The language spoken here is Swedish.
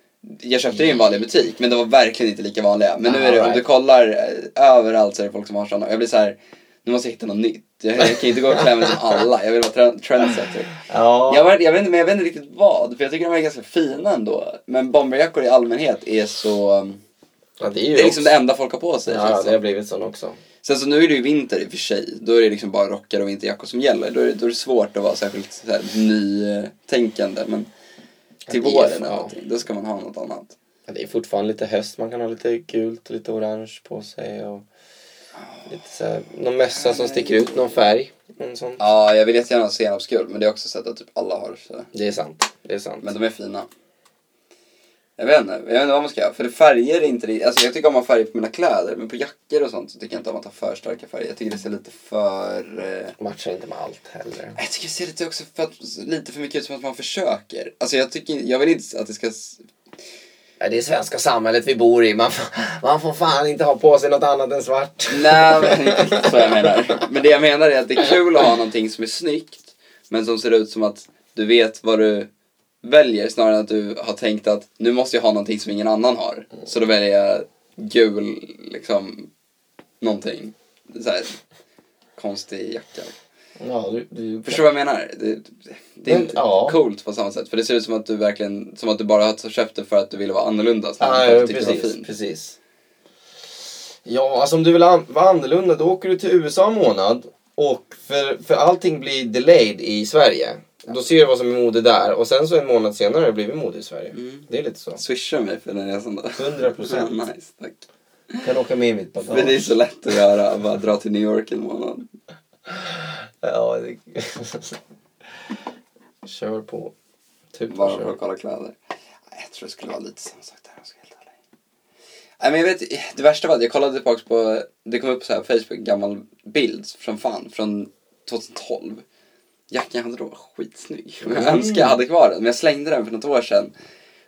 Jag köpte det i en vanlig butik, men de var verkligen inte lika vanliga. Men Ah, nu är det, om du kollar eh, överallt så är det folk som har sådana. Jag blir så här, nu måste jag hitta något nytt. Jag, jag kan inte gå och klä mig som alla, jag vill vara tre- trendsetter. Ja. Jag, var, jag, vet, inte- men jag vet inte riktigt vad, för jag tycker de är ganska fina ändå. Men bomberjackor i allmänhet är så, ja, det är ju det är liksom också- det enda folk har på sig. känns Ja, det det har blivit sån också. Sen så nu är det ju vinter i och för sig. Då är det liksom bara rockar och vinterjackor som gäller. Då är det, då är det svårt att vara särskilt så här, nytänkande. Men till Ja, det är våren fan. eller någonting, då ska man ha något annat. Ja, det är fortfarande lite höst. Man kan ha lite gult och lite orange på sig. Och lite så här, någon mössa som sticker ut, någon färg. Någon sån. Ja, jag vill jättegärna ha senapsgul. Men det är också sett att typ alla har. Så. Det är sant. Det är sant. Men de är fina. Jag vet inte, jag vet inte vad man ska göra. För det färger är inte riktigt- Alltså jag tycker om att ha färger på mina kläder. Men på jackor och sånt så tycker jag inte om att ha för starka färger. Jag tycker det ser lite för... Eh... Matchar inte med allt heller. Jag tycker det ser lite, också för att, lite för mycket ut som att man försöker. Alltså jag, tycker, jag vill inte att det ska s- Ja, det är svenska samhället vi bor i. Man, får- man får fan inte ha på sig något annat än svart. Nej, men det är inte riktigt så jag menar. Men det jag menar är att det är kul att ha någonting som är snyggt, men som ser ut som att du vet vad du väljer snarare än att du har tänkt att nu måste jag ha någonting som ingen annan har. Så då väljer jag gul, liksom, någonting. Så här, konstig jacka. Ja, du, du, Förstår du vad jag menar? Det, det är Men, inte ja. coolt på samma sätt. För det ser ut som att du verkligen, som att du bara har köpt det för att du ville vara annorlunda. snarare Ja, än för ja, att du tyckte det var precis, fint. precis. Ja, alltså om du vill an- vara annorlunda då åker du till USA en månad. Och för, för allting blir delayed i Sverige. Då ser du vad som är mode där och sen så en månad senare blir vi mode i Sverige. Mm. Det är lite så. Swisha mig för den resan då. 100%. nice, tack. Kan åka med i mitt För det är bagage. så lätt att göra, bara dra till New York en månad. Ja, det... Kör på. Typ Bara kör. för att kolla kläder. Nej, Jag tror det skulle vara lite samma sak där om jag ska vara helt ärlig. Nej men jag vet, det värsta var att jag kollade tillbaks på, det kom upp så här på Facebook, en gammal bild från fan, från 2012. Jackan jag hade då var skitsnygg. Och Jag önskar jag hade kvar den, men jag slängde den för något år sedan.